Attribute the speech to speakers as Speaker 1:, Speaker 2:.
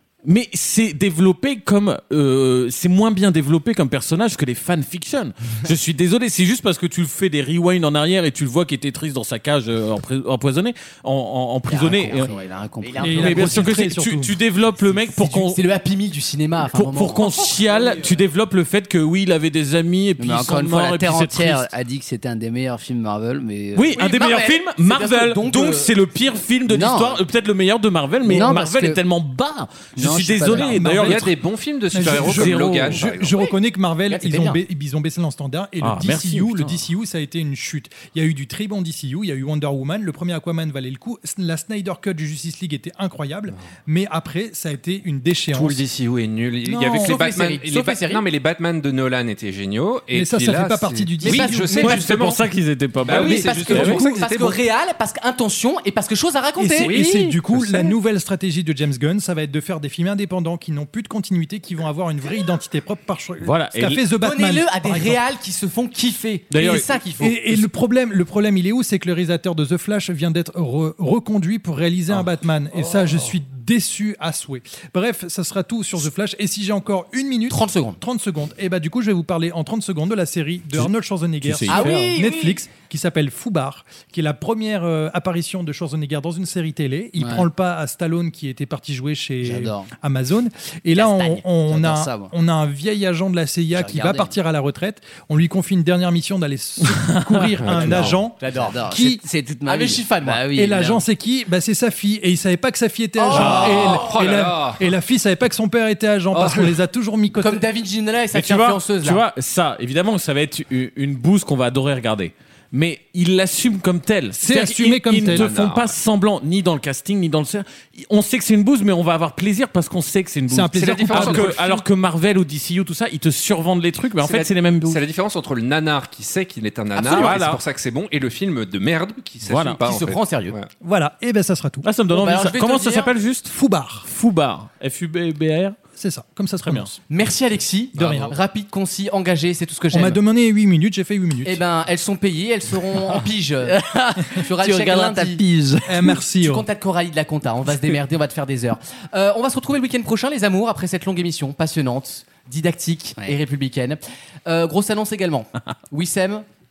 Speaker 1: Mais c'est développé comme. euh, c'est moins bien développé comme personnage que les fanfictions. Je suis désolé, c'est juste parce que tu fais des rewinds en arrière et tu le vois qui était triste dans sa cage euh, empris- empoisonné, en, en- emprisonné.
Speaker 2: Il a rien
Speaker 1: Et-
Speaker 2: compris, il a rien compris.
Speaker 1: Et-
Speaker 2: Il a un
Speaker 1: mais
Speaker 2: peu
Speaker 1: bien sûr que
Speaker 2: infiltré,
Speaker 1: c'est- tu,
Speaker 2: surtout.
Speaker 1: tu développes le mec pour qu'on.
Speaker 2: C'est le happy meal du cinéma. enfin,
Speaker 1: Pour,
Speaker 2: vraiment.
Speaker 1: pour qu'on chiale, tu développes le fait que oui, il avait des amis et puis
Speaker 3: Mais
Speaker 1: ils
Speaker 3: encore
Speaker 1: sont
Speaker 3: une fois,
Speaker 1: morts
Speaker 3: la
Speaker 1: et puis
Speaker 3: Terre
Speaker 1: c'est
Speaker 3: entière
Speaker 1: triste.
Speaker 3: a dit que c'était un des meilleurs films Marvel, mais euh,
Speaker 1: Oui, un des meilleurs films,
Speaker 3: C'est bien
Speaker 1: Marvel.
Speaker 3: sûr,
Speaker 1: Donc
Speaker 3: euh,
Speaker 1: c'est le pire film de
Speaker 3: Non.
Speaker 1: l'histoire, euh, peut-être le meilleur de Marvel, mais
Speaker 3: Non, parce
Speaker 1: Marvel
Speaker 3: que-
Speaker 1: est tellement bas. Je suis
Speaker 3: Non, je suis pas
Speaker 1: désolé.
Speaker 3: d'accord.
Speaker 1: D'ailleurs,
Speaker 4: il y a
Speaker 1: le-
Speaker 4: des bons films de
Speaker 1: Mais je-
Speaker 4: super-héros
Speaker 1: je-
Speaker 4: comme
Speaker 1: je-
Speaker 4: Logan.
Speaker 1: je-
Speaker 4: par
Speaker 5: Je-
Speaker 4: exemple.
Speaker 5: Je reconnais que Marvel,
Speaker 4: Là, c'était
Speaker 5: ils ont,
Speaker 4: bien.
Speaker 5: ba- ils ont baissé le standard et
Speaker 1: Ah,
Speaker 5: le, DCU,
Speaker 1: merci,
Speaker 5: le DCU, ça a été une chute. Il y a eu du très bon DCU, il y a eu Wonder Woman, le premier Aquaman valait le coup, S- la Snyder Cut du Justice League était incroyable, mais après, ça a été une déchéance.
Speaker 4: Tout le DCU est nul. Il y
Speaker 5: Non.
Speaker 4: avait que
Speaker 5: Sauf
Speaker 4: les
Speaker 5: les
Speaker 4: Batman.
Speaker 5: séries.
Speaker 4: les
Speaker 5: Sauf
Speaker 4: Ba-
Speaker 5: les séries.
Speaker 4: Non, mais les Batman de Nolan étaient géniaux. Et
Speaker 5: Mais ça,
Speaker 4: puis
Speaker 5: ça
Speaker 4: là,
Speaker 5: fait pas
Speaker 4: c'est-
Speaker 5: partie du
Speaker 4: Oui,
Speaker 5: DCU.
Speaker 4: je sais.
Speaker 5: Ouais, c'est
Speaker 4: justement.
Speaker 5: pour ça
Speaker 1: qu'ils étaient pas
Speaker 4: Bah
Speaker 2: Bah
Speaker 4: oui,
Speaker 2: oui,
Speaker 4: c'est
Speaker 2: parce que,
Speaker 4: justement pour ça qu'ils
Speaker 2: parce
Speaker 4: étaient
Speaker 2: que
Speaker 4: bons.
Speaker 2: réel, parce qu'intention et parce que chose à
Speaker 5: Et
Speaker 2: raconter.
Speaker 5: c'est et c'est du coup la nouvelle stratégie de James Gunn, ça va être de faire des films indépendants qui n'ont plus de continuité, qui vont avoir une vraie identité propre par choix.
Speaker 1: Voilà,
Speaker 5: Ce qu'a
Speaker 1: et
Speaker 5: fait The Batman.
Speaker 2: Donnez-le à des
Speaker 5: par exemple.
Speaker 2: réals qui se font kiffer. Et
Speaker 5: D'ailleurs,
Speaker 2: C'est ça qu'il faut.
Speaker 5: Et, et le problème, le problème, il est où C'est que le réalisateur de The Flash vient d'être re- reconduit pour réaliser
Speaker 2: Ah.
Speaker 5: un Batman. Et ça,
Speaker 2: Oh.
Speaker 5: je suis déçu à souhait. Bref, ça sera tout sur The Flash. Et si j'ai encore une minute, 30
Speaker 2: secondes,
Speaker 5: 30 secondes. Et bah du coup, je vais vous parler en 30 secondes de la série de Arnold Schwarzenegger
Speaker 1: tu sais y
Speaker 5: sur
Speaker 1: Ah faire. oui,
Speaker 5: Netflix qui s'appelle Foubar, qui est la première euh, apparition de Schwarzenegger dans une série télé. Il
Speaker 3: Ouais.
Speaker 5: prend le pas à Stallone qui était parti jouer chez
Speaker 3: J'adore.
Speaker 5: Amazon. Et là, on, on
Speaker 3: J'adore
Speaker 5: a
Speaker 3: ça, moi.
Speaker 5: on a un vieil agent de la CIA qui va
Speaker 3: regardé.
Speaker 5: partir à la retraite. On lui confie une dernière mission d'aller secourir un agent.
Speaker 3: J'adore.
Speaker 5: Qui-
Speaker 3: C'est c'est toute ma
Speaker 5: Ah, mais
Speaker 3: vie.
Speaker 5: je suis fan,
Speaker 3: Bah oui,
Speaker 5: et l'agent,
Speaker 3: évidemment.
Speaker 5: c'est qui bah, C'est sa fille. Et il savait pas que sa fille était agent.
Speaker 3: Oh
Speaker 5: et, la- et
Speaker 3: Oh là
Speaker 5: la,
Speaker 3: là.
Speaker 5: et la fille savait pas que son père était agent parce
Speaker 2: Oh.
Speaker 5: qu'on les a toujours mis côté.
Speaker 2: Comme David Ginola et sa
Speaker 1: Mais
Speaker 2: fille
Speaker 1: tu vois,
Speaker 2: influenceuse.
Speaker 1: tu
Speaker 2: là.
Speaker 1: vois, ça, évidemment, ça va être u- une bouse qu'on va adorer regarder. Mais ils l'assument comme tel.
Speaker 5: C'est
Speaker 1: C'est-à-dire
Speaker 5: assumé
Speaker 1: qu'ils-
Speaker 5: comme
Speaker 1: ils
Speaker 5: tel.
Speaker 1: ne te font
Speaker 5: Non.
Speaker 1: pas semblant, ni dans le casting, ni dans le. ser- On sait que c'est une bouse, mais on va avoir plaisir parce qu'on sait que c'est une bouse.
Speaker 5: C'est un plaisir
Speaker 1: la différence
Speaker 5: coupable.
Speaker 1: alors, que, alors que Marvel ou DCU, tout ça, ils te survendent les trucs, mais en
Speaker 4: C'est
Speaker 1: fait,
Speaker 4: la-
Speaker 1: c'est les mêmes bouses.
Speaker 4: C'est la différence entre le nanar qui sait qu'il est un nanar,
Speaker 1: Absolument.
Speaker 4: et c'est
Speaker 1: Voilà.
Speaker 4: pour ça que c'est bon, et le film de merde qui s'assume
Speaker 1: Voilà.
Speaker 4: pas.
Speaker 1: Qui
Speaker 4: en
Speaker 1: se
Speaker 4: fait.
Speaker 1: prend au sérieux.
Speaker 4: Ouais.
Speaker 5: Voilà. Et ben ça sera tout.
Speaker 1: Là, ça me donne
Speaker 5: Bon,
Speaker 1: envie.
Speaker 5: bah, alors,
Speaker 1: ça.
Speaker 5: je vais te
Speaker 1: Comment ça
Speaker 5: dire-
Speaker 1: s'appelle juste
Speaker 5: Foubar.
Speaker 1: Foubar. F-U-B-B-R.
Speaker 5: C'est ça. Comme ça se prononce.
Speaker 2: Merci Alexis.
Speaker 5: De rien.
Speaker 2: Rapide, concis, engagé, c'est tout ce que
Speaker 5: On
Speaker 2: j'aime.
Speaker 5: m'a demandé 8 minutes, j'ai fait 8 minutes.
Speaker 2: Eh ben, elles sont payées, elles seront en pige. tu auras
Speaker 5: Tu
Speaker 2: le chèque
Speaker 5: regarderas
Speaker 2: lundi.
Speaker 5: ta pige. Eh, merci,
Speaker 2: Tu
Speaker 5: oh.
Speaker 2: contactes Coralie de la compta. On va se démerder, on va te faire des heures. Euh, on va se retrouver le week-end prochain, les amours, après cette longue émission passionnante, didactique et républicaine. Euh, grosse annonce également. Wissem.